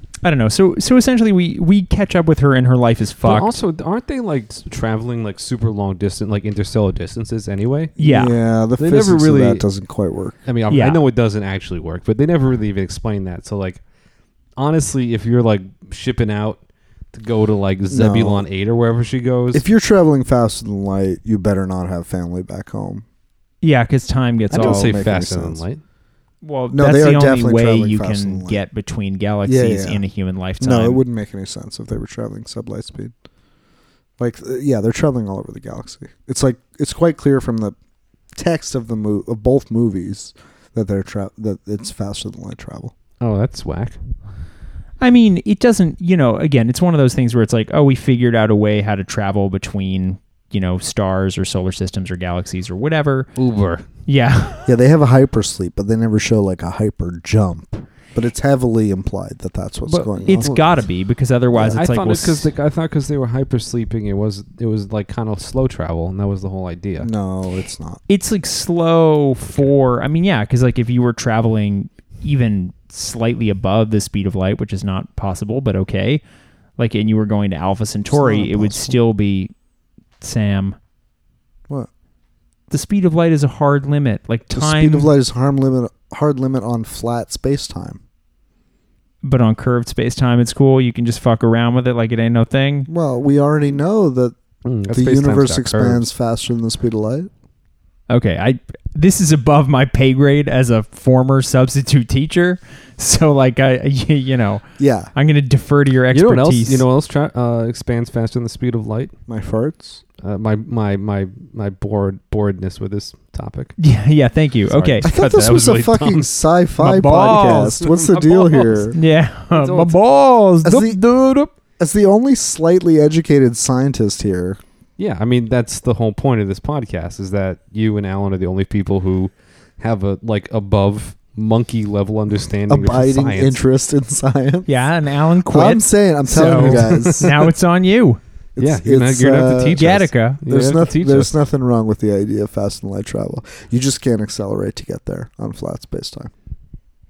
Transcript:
I don't know. So so essentially, we we catch up with her and her life is But fucked. also, aren't they like s- traveling like super long distance, like interstellar distances anyway? yeah. yeah the They never physics really- of that doesn't quite work I mean, I, I Yeah. know it doesn't actually work, but they never really even explain that. So, like, honestly, if you're like shipping out to go to like Zebulon 8 or wherever she goes, if you're traveling faster than light you better not have family back home Yeah, because time gets I all. don't say make any faster than sense. light. well, No, that's they are the only definitely way traveling you faster can than light. get between galaxies yeah. in a human lifetime. no it wouldn't make any sense if they were traveling sublight speed like uh, yeah they're traveling all over the galaxy it's like it's quite clear from the text of the mo- of both movies that they're tra- that it's faster than light travel Oh, that's whack. I mean, it doesn't, you know, again, it's one of those things where it's like, oh, we figured out a way how to travel between, you know, stars or solar systems or galaxies or whatever. Uber. Yeah. Yeah, they have a hypersleep, but they never show like a hyper jump. But it's heavily implied that that's what's But going it's on. got to be because otherwise I it's like, thought well, because s- I thought because they were hypersleeping, it was it was like kind of slow travel, and that was the whole idea. No, it's not. it's like slow for, I mean, yeah, because like if you were traveling even slightly above the speed of light, which is not possible, but okay, like, and you were going to Alpha not Centauri, it would possible. still be Sam. What? The speed of light is a hard limit. Like The time. speed of light is harm limit hard limit on flat space time. but on curved space time, it's cool. You can just fuck around with it like it ain't no thing. Well, we already know that Mm, that the space-time's universe got expands faster than the speed of light. Okay, I this is above my pay grade as a former substitute teacher. So like I you, you know, Yeah, I'm going to defer to your curves. expertise. You know what else? You know what else? Tra- uh, expands faster than the speed of light. my farts. Uh, my my my my bored boredness with this topic. yeah, yeah, thank you. Sorry. Okay. I cut thought this that. was, really a fucking dumb. sci-fi My balls. podcast. What's the My deal balls. here? Yeah. all- balls. As Dup, the- dup, dup. As the only slightly educated scientist here, Yeah, I mean that's the whole point of this podcast is that you and Alan are the only people who have a like above monkey level understanding of abiding science. interest in science. Yeah, and Alan I'm quit. saying, I'm telling you So- guys. now it's on you. Yeah, It's- you're, not, it's, you're gonna have uh, to teach us. Gattaca. You're gonna There's, have to noth- teach us. there's nothing wrong with the idea of fast and light travel. You just can't accelerate to get there on flat space time.